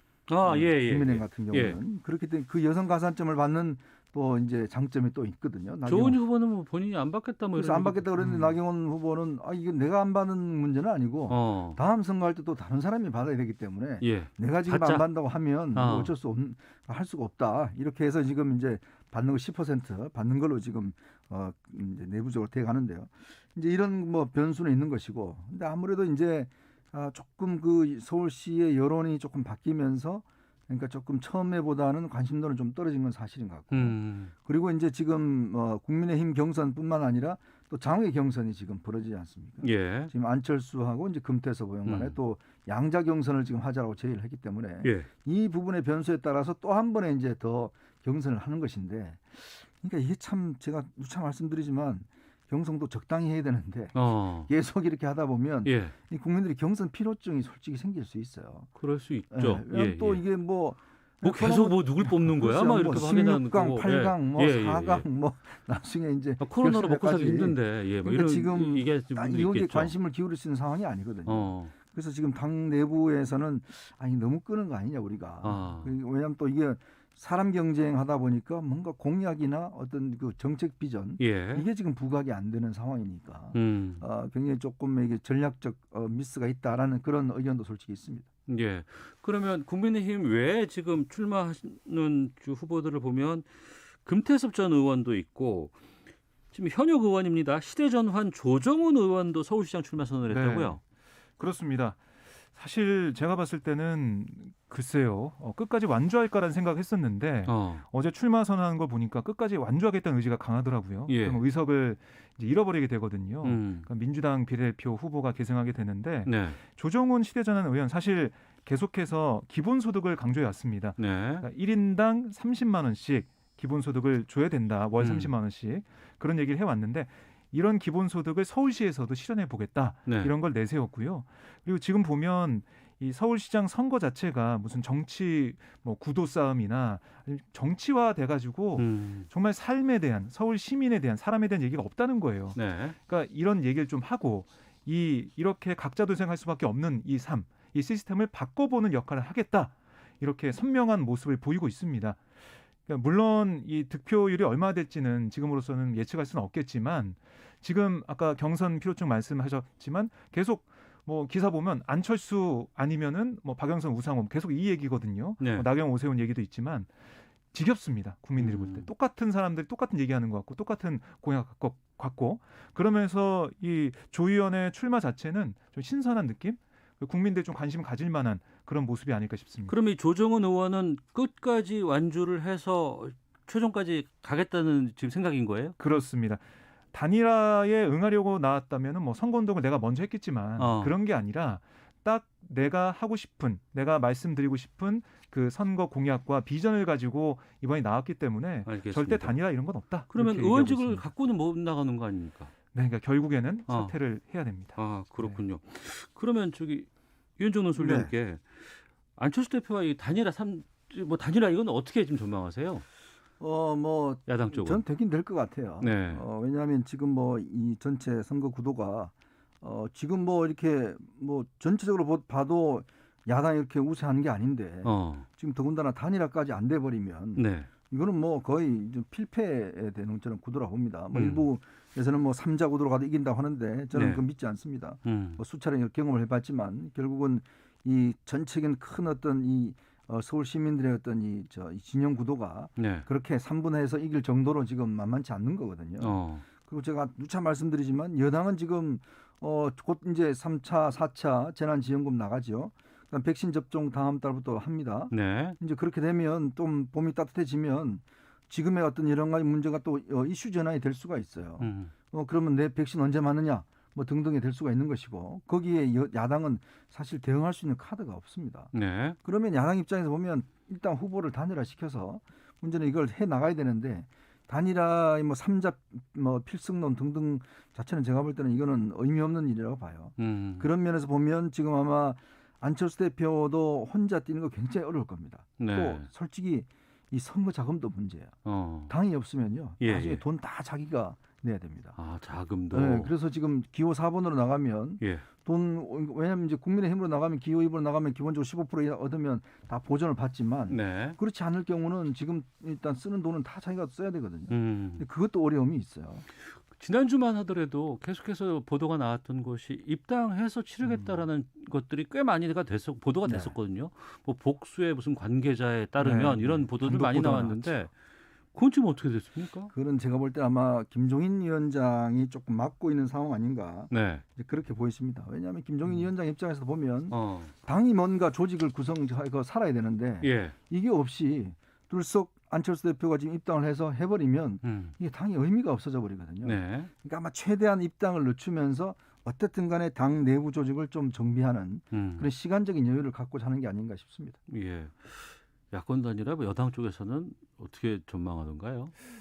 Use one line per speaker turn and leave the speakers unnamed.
아, 예, 예.
국민의힘
예.
같은 경우는 그렇기 때문에 그 여성 가산점을 받는 또 이제 장점이 또 있거든요.
조은희 후보는 뭐 본인이 안 받겠다 뭐
그래서 안 받겠다 그랬는데
음.
나경원 후보는 아 이게 내가 안 받는 문제는 아니고
어.
다음 선거할 때 또 다른 사람이 받아야 되기 때문에
예.
내가 지금
받자.
안 받는다고 하면 뭐
어.
어쩔 수 없, 할 수가 없다 이렇게 해서 지금 이제 받는 거 10% 받는 걸로 지금 어 이제 내부적으로 돼 가는데요. 이제 이런 뭐 변수는 있는 것이고 근데 아무래도 이제 아 조금 그 서울시의 여론이 조금 바뀌면서 그러니까 조금 처음에보다는 관심도는 좀 떨어진 건 사실인 것 같고
음.
그리고 이제 지금 어, 국민의힘 경선뿐만 아니라 또 장외 경선이 지금 벌어지지 않습니까?
예.
지금 안철수하고 이제 금태섭 의원 간에
음.
또 양자 경선을 지금 하자라고 제의를 했기 때문에
예.
이 부분의 변수에 따라서 또 한 번에 이제 더 경선을 하는 것인데 그러니까 이게 참 제가 누차 말씀드리지만 경선도 적당히 해야 되는데
어.
계속 이렇게 하다 보면
예.
이 국민들이 경선 피로증이 솔직히 생길 수 있어요.
그럴 수
예,
있죠.
왜냐면
예.
또
예.
이게
뭐뭐 계속 뭐 누굴 뽑는 거야?
막뭐
이렇게 확인하는
16강,
거고.
8강, 뭐
예, 예, 예,
4강, 뭐 나중에 이제
아, 코로나로 먹고 살기. 힘든데 예, 뭐
그러니까
이런
지금
이게
딱
분들이
이런 게
있겠죠.
관심을 기울일 수 있는 상황이 아니거든요.
어.
그래서 지금 당 내부에서는 아니 너무 끄는 거 아니냐 우리가.
아.
그리고 왜냐하면 또 이게 사람 경쟁하다 보니까 뭔가 공약이나 어떤 그 정책 비전
예.
이게 지금 부각이 안 되는 상황이니까
음.
어, 굉장히 조금 이게 전략적 어, 미스가 있다라는 그런 의견도 솔직히 있습니다.
예. 그러면 국민의힘 외에 지금 출마하는 주 후보들을 보면 금태섭 전 의원도 있고 지금 현역 의원입니다. 시대전환 조정훈 의원도 서울시장 출마 선언을
네.
했다고요.
그렇습니다. 사실 제가 봤을 때는 글쎄요 어, 끝까지 완주할까라는 생각했었는데
어.
어제 출마 선언한 걸 보니까 끝까지 완주하겠다는 의지가 강하더라고요.
예.
그럼 의석을 잃어버리게 되거든요.
음.
그러니까 민주당 비례대표 후보가 계승하게 되는데
네.
조정훈 시대전환 의원 사실 계속해서 기본소득을 강조해 왔습니다.
네.
그러니까 1인당 30만 원씩 기본소득을 줘야 된다. 월
음.
30만 원씩 그런 얘기를 해왔는데 이런 기본소득을 서울시에서도 실현해 보겠다.
네.
이런 걸 내세웠고요. 그리고 지금 보면 이 서울시장 선거 자체가 무슨 정치 뭐 구도 싸움이나 정치화 돼가지고
음.
정말 삶에 대한 서울 시민에 대한 사람에 대한 얘기가 없다는 거예요.
네.
그러니까 이런 얘기를 좀 하고 이 이렇게 각자 도생할 수밖에 없는 이 삶, 이 시스템을 바꿔보는 역할을 하겠다 이렇게 선명한 모습을 보이고 있습니다. 그러니까 물론 이 득표율이 얼마 될지는 지금으로서는 예측할 수는 없겠지만 지금 아까 경선 필요증 말씀하셨지만 계속 뭐 기사 보면 안철수 아니면은 뭐 박영선 우상호 계속 이 얘기거든요.
네.
뭐 나경 오세훈 얘기도 있지만 지겹습니다. 국민들이 볼때
음.
똑같은 사람들이 똑같은 얘기하는 것 같고 똑같은 공약 갖고, 갖고 그러면서 이 조의원의 출마 자체는 좀 신선한 느낌, 국민들 좀 관심 가질 만한 그런 모습이 아닐까 싶습니다.
그럼 이 조정은 의원은 끝까지 완주를 해서 최종까지 가겠다는 지금 생각인 거예요?
그렇습니다. 단일화에 응하려고 나왔다면은 뭐 선거운동을 내가 먼저 했겠지만
어.
그런 게 아니라 딱 내가 하고 싶은 내가 말씀드리고 싶은 그 선거 공약과 비전을 가지고 이번에 나왔기 때문에
알겠습니다.
절대 단일화 이런 건 없다.
그러면 의원직을
있습니다.
갖고는 못 나가는 거 아닙니까?
네, 그러니까 결국에는
어.
사퇴를 해야 됩니다.
아 그렇군요. 그러면 저기 유현정 논술위원께 안철수 대표와 이 단일화 삼뭐 단일화 이건 어떻게 지금 전망하세요?
어 뭐
야당 쪽은?
전 되긴 될 것 같아요.
네.
어, 왜냐하면 지금 뭐 이 전체 선거 구도가 어, 지금 뭐 이렇게 뭐 전체적으로 보- 봐도 야당이 이렇게 우세하는 게 아닌데
어.
지금 더군다나 단일화까지 안 돼 버리면
네.
이거는 뭐 거의 좀 필패에 되는 저는 구도라 봅니다. 뭐
음.
일부 에서는 뭐 삼자 구도로 가도 이긴다고 하는데 저는
네.
그 믿지 않습니다.
음.
뭐 수차례 경험을 해봤지만 결국은 이 전체적인 큰 어떤 이 어, 서울 시민들의 어떤 이, 저, 이 진영 구도가
네.
그렇게 3분해서 이길 정도로 지금 만만치 않는 거거든요.
어.
그리고 제가 누차 말씀드리지만 여당은 지금 어, 곧 이제 3차, 4차 재난지원금 나가죠. 그다음 백신 접종 다음 달부터 합니다.
네.
이제 그렇게 되면 좀 봄이 따뜻해지면 지금의 어떤 여러 가지 문제가 또 어, 이슈 전환이 될 수가 있어요.
음.
어, 그러면 내 백신 언제 맞느냐 뭐 등등이 될 수가 있는 것이고 거기에 여, 야당은 사실 대응할 수 있는 카드가 없습니다.
네.
그러면 야당 입장에서 보면 일단 후보를 단일화 시켜서 문제는 이걸 해 나가야 되는데 단일화의 뭐 삼자 뭐 필승론 등등 자체는 제가 볼 때는 이거는 의미 없는 일이라고 봐요.
음.
그런 면에서 보면 지금 아마 안철수 대표도 혼자 뛰는 거 굉장히 어려울 겁니다.
네.
또 솔직히 이 선거 자금도 문제야.
어.
당이 없으면요.
예,
나중에
예.
돈다 자기가 내야 됩니다.
아 자금도.
네, 그래서 지금 기호 4번으로 나가면
예.
돈 왜냐하면 이제 국민의힘으로 나가면 기호 2번으로 나가면 기본적으로 15% 얻으면 다 보전을 받지만
네.
그렇지 않을 경우는 지금 일단 쓰는 돈은 다 자기가 써야 되거든요.
음.
근데 그것도 어려움이 있어요.
지난주만 하더라도 계속해서 보도가 나왔던 것이 입당해서 치르겠다라는 것들이 꽤 많이가 됐었 보도가
음. 네.
됐었거든요. 뭐 복수의 무슨 관계자에 따르면
네,
이런
네.
보도들 많이 나왔는데 그건 지금 어떻게 됐습니까?
그건 제가 볼 때 아마 김종인 위원장이 조금 막고 있는 상황 아닌가
네.
그렇게 보이십니다. 왜냐하면 김종인
음.
위원장 입장에서 보면
어.
당이 뭔가 조직을 구성하고 살아야 되는데
예.
이게 없이 둘석 안철수 대표가 지금 입당을 해서 해버리면
음.
이게 당이 의미가 없어져 버리거든요.
네.
그러니까 아마 최대한 입당을 늦추면서 어쨌든 간에 당 내부 조직을 좀 정비하는
음.
그런 시간적인 여유를 갖고 자는 게 아닌가 싶습니다.
예. 야권 단일화 뭐 여당 쪽에서는 어떻게 전망하던가요?